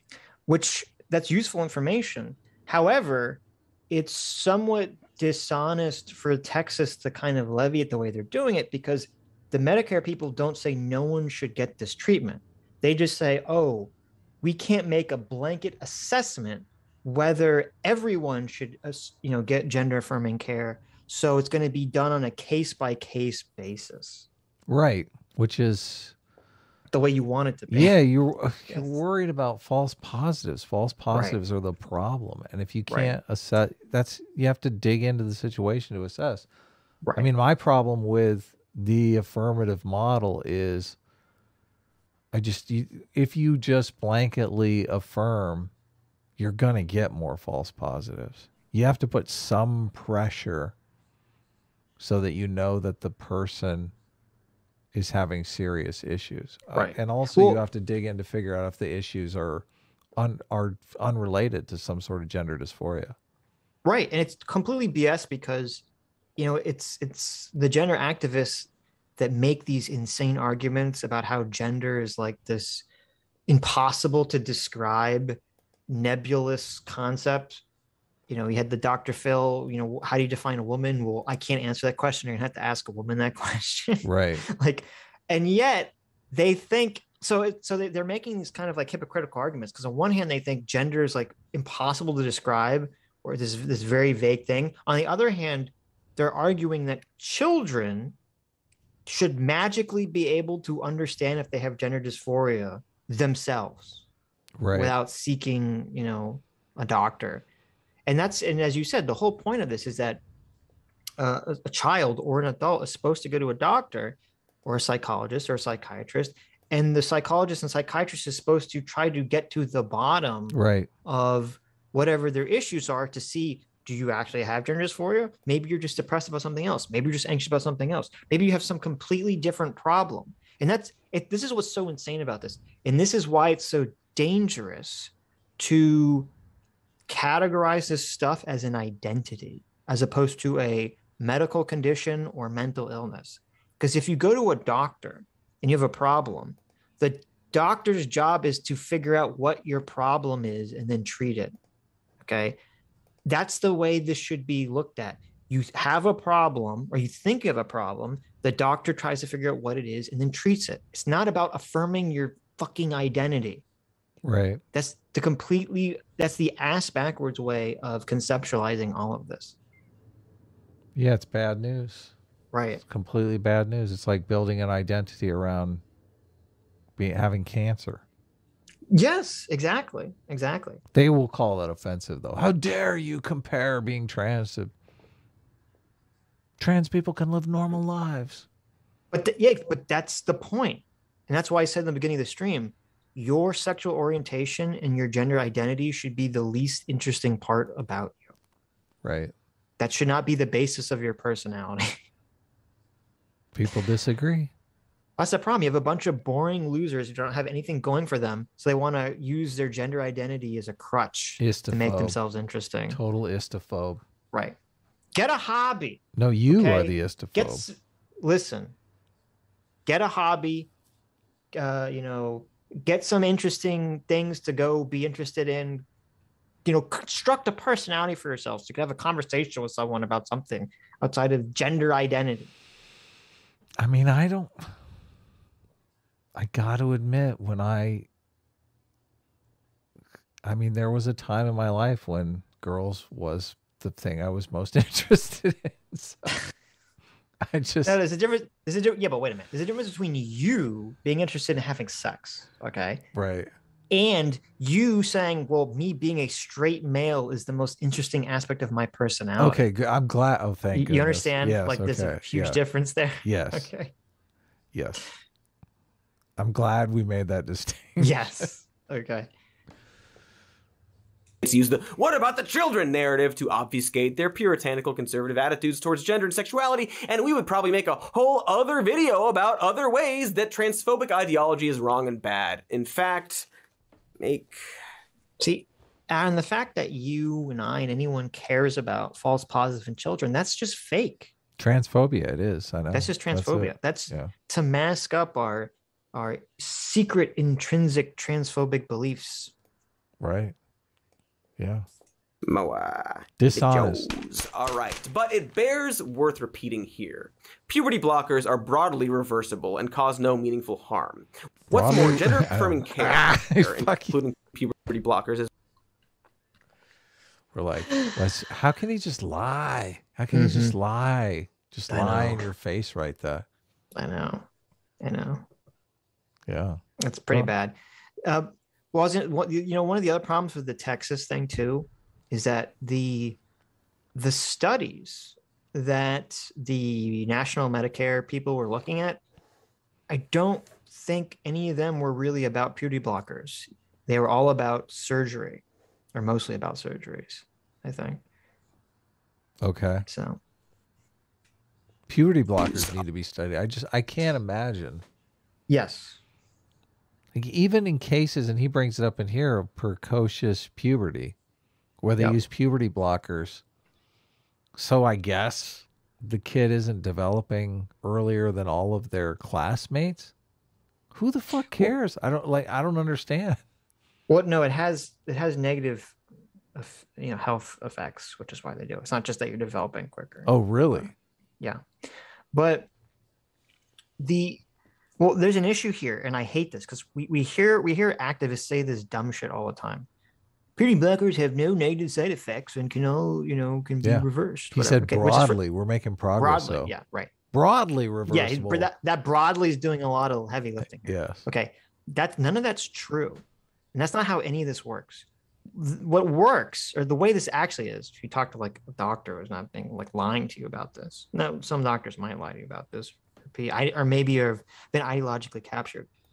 which that's useful information. However it's somewhat dishonest for texas to kind of levy it the way they're doing it because the medicare people don't say no one should get this treatment. They just say oh we can't make a blanket assessment whether everyone should uh, you know get gender affirming care. So it's going to be done on a case by case basis. Right. Which is the way you want it to be Yeah, you're uh, you're worried about false positives. False positives are the problem, and if you can't assess, that's you have to dig into the situation to assess. right I mean, my problem with the affirmative model is, I just you, if you just blanketly affirm, you're gonna get more false positives. You have to put some pressure, so that you know that the person is having serious issues. Uh, Right. and also you have to dig in to figure out if the issues are un, are unrelated to some sort of gender dysphoria. right and it's completely bs because you know it's it's the gender activists that make these insane arguments about how gender is like this impossible to describe nebulous concept you know you had the dr phil you know how do you define a woman well i can't answer that question you're gonna have to ask a woman that question Right. like and yet they think so it, so they, they're making these kind of like hypocritical arguments because on one hand they think gender is like impossible to describe or this this very vague thing. On the other hand, they're arguing that children should magically be able to understand if they have gender dysphoria themselves Right. without seeking, you know, a doctor. And that's and as you said, the whole point of this is that uh, a, child or an adult is supposed to go to a doctor or a psychologist or a psychiatrist, and the psychologist and psychiatrist is supposed to try to get to the bottom right. of whatever their issues are to see do you actually have gender dysphoria? Maybe you're just depressed about something else. Maybe you're just anxious about something else. Maybe you have some completely different problem. And that's it. This is what's so insane about this. And this is why it's so dangerous to categorize this stuff as an identity as opposed to a medical condition or mental illness. Because if you go to a doctor and you have a problem, the doctor's job is to figure out what your problem is and then treat it. Okay. That's the way this should be looked at. You have a problem or you think you have a problem, the doctor tries to figure out what it is and then treats it. It's not about affirming your fucking identity. Right. That's the completely that's the ass backwards way of conceptualizing all of this. Yeah, it's bad news. Right. It's completely bad news. It's like building an identity around being having cancer. Yes, exactly. Exactly. They will call that offensive though. How dare you compare being trans to trans people can live normal lives. But yeah, but that's the point. And that's why I said in the beginning of the stream, your sexual orientation and your gender identity should be the least interesting part about you. Right. That should not be the basis of your personality. People disagree. That's the problem. You have a bunch of boring losers who don't have anything going for them. So they want to use their gender identity as a crutch to make themselves interesting. Total istophobe. Right. Get a hobby. No, you are the istophobe. Get listen. Get a hobby. Uh, you know, get some interesting things to go be interested in. You know, construct a personality for yourself so you can have a conversation with someone about something outside of gender identity. I mean, I don't. I got to admit, when I. I mean, there was a time in my life when girls was the thing I was most interested in. So I just. Now, there's a difference. There's a difference. Yeah, but wait a minute. There's a difference between you being interested in having sex, okay, Right. and you saying, "Well, me being a straight male is the most interesting aspect of my personality." Okay. Good. I'm glad. Oh, thank You, you. you understand? Yes, like, there's a huge yeah, difference there. Yes. Okay. Yes. I'm glad we made that distinction. Yes. Okay. Use the what about the children narrative to obfuscate their puritanical conservative attitudes towards gender and sexuality, and we would probably make a whole other video about other ways that transphobic ideology is wrong and bad. In fact, make See, and the fact that you and I and anyone cares about false positives in children, that's just fake. Transphobia. It is. I know. That's just it. transphobia. That's, Yeah. to mask up our our secret intrinsic transphobic beliefs. Right. Yeah. Moa. Dishonest. Joes. All right, but it bears worth repeating here. Puberty blockers are broadly reversible and cause no meaningful harm. What's more, gender affirming care, Ah, fuck you. including puberty blockers, is We're like, let's, how can he just lie? How can he just lie? Just Mm-hmm. I lie in your face right there. I know. I know. Yeah. It's pretty Well- bad. Uh, wasn't what you know one of the other problems with the Texas thing too is that the the studies that the national Medicare people were looking at, I don't think any of them were really about puberty blockers. They were all about surgery, or mostly about surgeries. I think Okay. so. Puberty blockers need to be studied. I just, I can't imagine. Yes. Even in cases, and he brings it up in here, of precocious puberty, where they Yep. use puberty blockers. So I guess the kid isn't developing earlier than all of their classmates. Who the fuck cares? I don't like. I don't understand. Well, no, it has it has negative, you know, health effects, which is why they do. it. It's not just that you're developing quicker. Oh, really? yeah, but the Well, there's an issue here, and I hate this because we, we hear we hear activists say this dumb shit all the time. Puberty blockers have no negative side effects and can all you know can be Yeah. reversed. He whatever. said Okay, is for- broadly. We're making progress. broadly, though. yeah, right. Broadly Yeah, reversible. he- that that broadly is doing a lot of heavy uh, lifting. here. yes. Okay, that's none of that's true, and that's not how any of this works. What works, or the way this actually is, if you talk to like a doctor who's not being like lying to you about this. No, some doctors might lie to you about this, P- I- or maybe you've been ideologically captured.